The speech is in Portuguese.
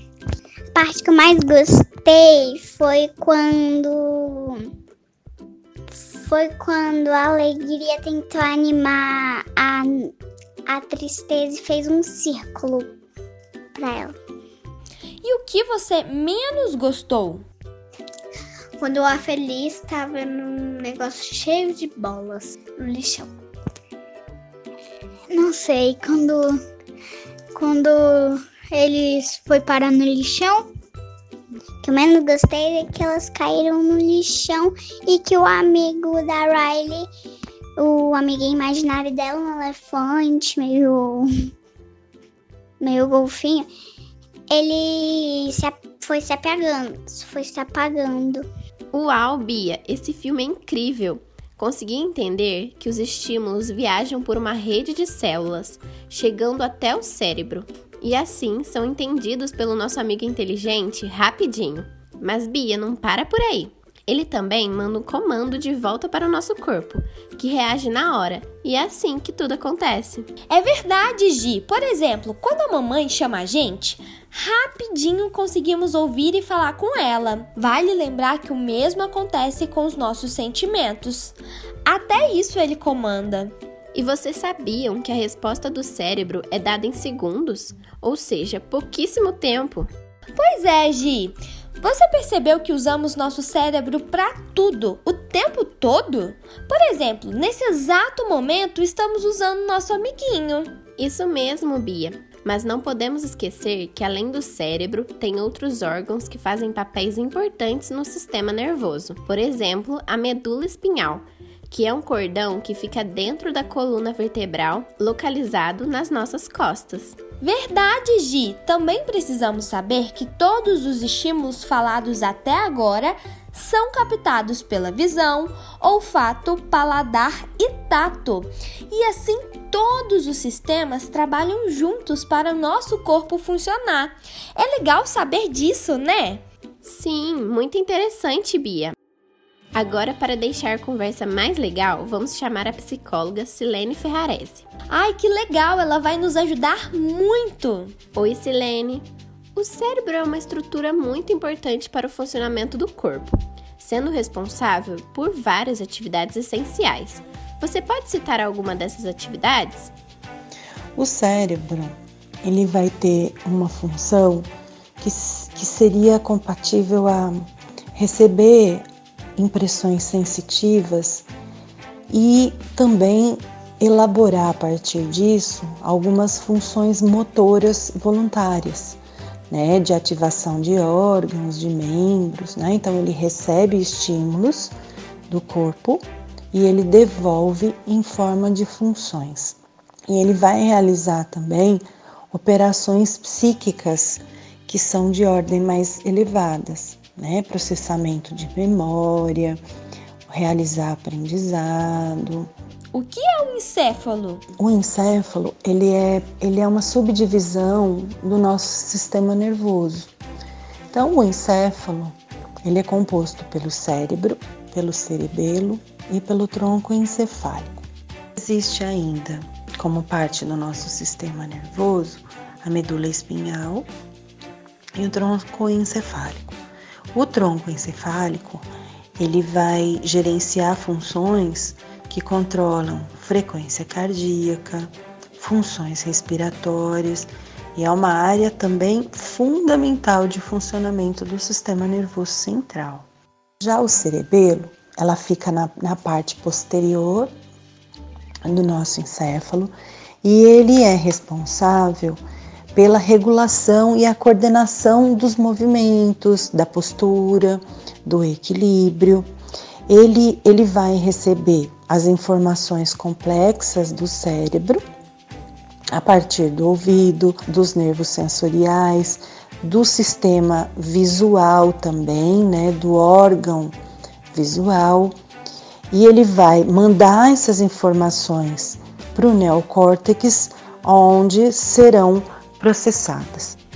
A parte que eu mais gostei foi quando. Foi quando a alegria tentou animar a, a tristeza e fez um círculo pra ela. E o que você menos gostou? Quando a Feliz estava num negócio cheio de bolas no lixão. Não sei, quando. Quando eles foi parar no lixão. O que eu menos gostei é que elas caíram no lixão e que o amigo da Riley, o amiguinho imaginário dela, um elefante, meio. meio golfinho, ele se, foi se apagando, foi se apagando. Uau, Bia, esse filme é incrível! Consegui entender que os estímulos viajam por uma rede de células, chegando até o cérebro, e assim são entendidos pelo nosso amigo inteligente rapidinho. Mas Bia não para por aí. Ele também manda um comando de volta para o nosso corpo, que reage na hora, e é assim que tudo acontece. É verdade, Gi. Por exemplo, quando a mamãe chama a gente, rapidinho conseguimos ouvir e falar com ela. Vale lembrar que o mesmo acontece com os nossos sentimentos. Até isso ele comanda. E vocês sabiam que a resposta do cérebro é dada em segundos? Ou seja, pouquíssimo tempo. Pois é, Gi. Você percebeu que usamos nosso cérebro para tudo, o tempo todo? Por exemplo, nesse exato momento estamos usando nosso amiguinho. Isso mesmo, Bia. Mas não podemos esquecer que, além do cérebro, tem outros órgãos que fazem papéis importantes no sistema nervoso. Por exemplo, a medula espinhal, que é um cordão que fica dentro da coluna vertebral, localizado nas nossas costas. Verdade, Gi! Também precisamos saber que todos os estímulos falados até agora são captados pela visão, olfato, paladar e tato. E assim todos os sistemas trabalham juntos para o nosso corpo funcionar. É legal saber disso, né? Sim, muito interessante, Bia. Agora, para deixar a conversa mais legal, vamos chamar a psicóloga Silene Ferrarese. Ai, que legal! Ela vai nos ajudar muito! Oi, Silene! O cérebro é uma estrutura muito importante para o funcionamento do corpo, sendo responsável por várias atividades essenciais. Você pode citar alguma dessas atividades? O cérebro, ele vai ter uma função que, que seria compatível a receber impressões sensitivas e também elaborar a partir disso algumas funções motoras voluntárias, né, de ativação de órgãos, de membros, né? Então ele recebe estímulos do corpo e ele devolve em forma de funções. E ele vai realizar também operações psíquicas que são de ordem mais elevadas né? Processamento de memória, realizar aprendizado. O que é o encéfalo? O encéfalo, ele é, ele é uma subdivisão do nosso sistema nervoso. Então, o encéfalo, ele é composto pelo cérebro, pelo cerebelo e pelo tronco encefálico. Existe ainda, como parte do nosso sistema nervoso, a medula espinhal e o tronco encefálico. O tronco encefálico, ele vai gerenciar funções que controlam frequência cardíaca, funções respiratórias e é uma área também fundamental de funcionamento do sistema nervoso central. Já o cerebelo, ela fica na, na parte posterior do nosso encéfalo e ele é responsável pela regulação e a coordenação dos movimentos, da postura, do equilíbrio. Ele, ele vai receber as informações complexas do cérebro a partir do ouvido, dos nervos sensoriais, do sistema visual também, né, do órgão visual, e ele vai mandar essas informações para o neocórtex, onde serão processadas.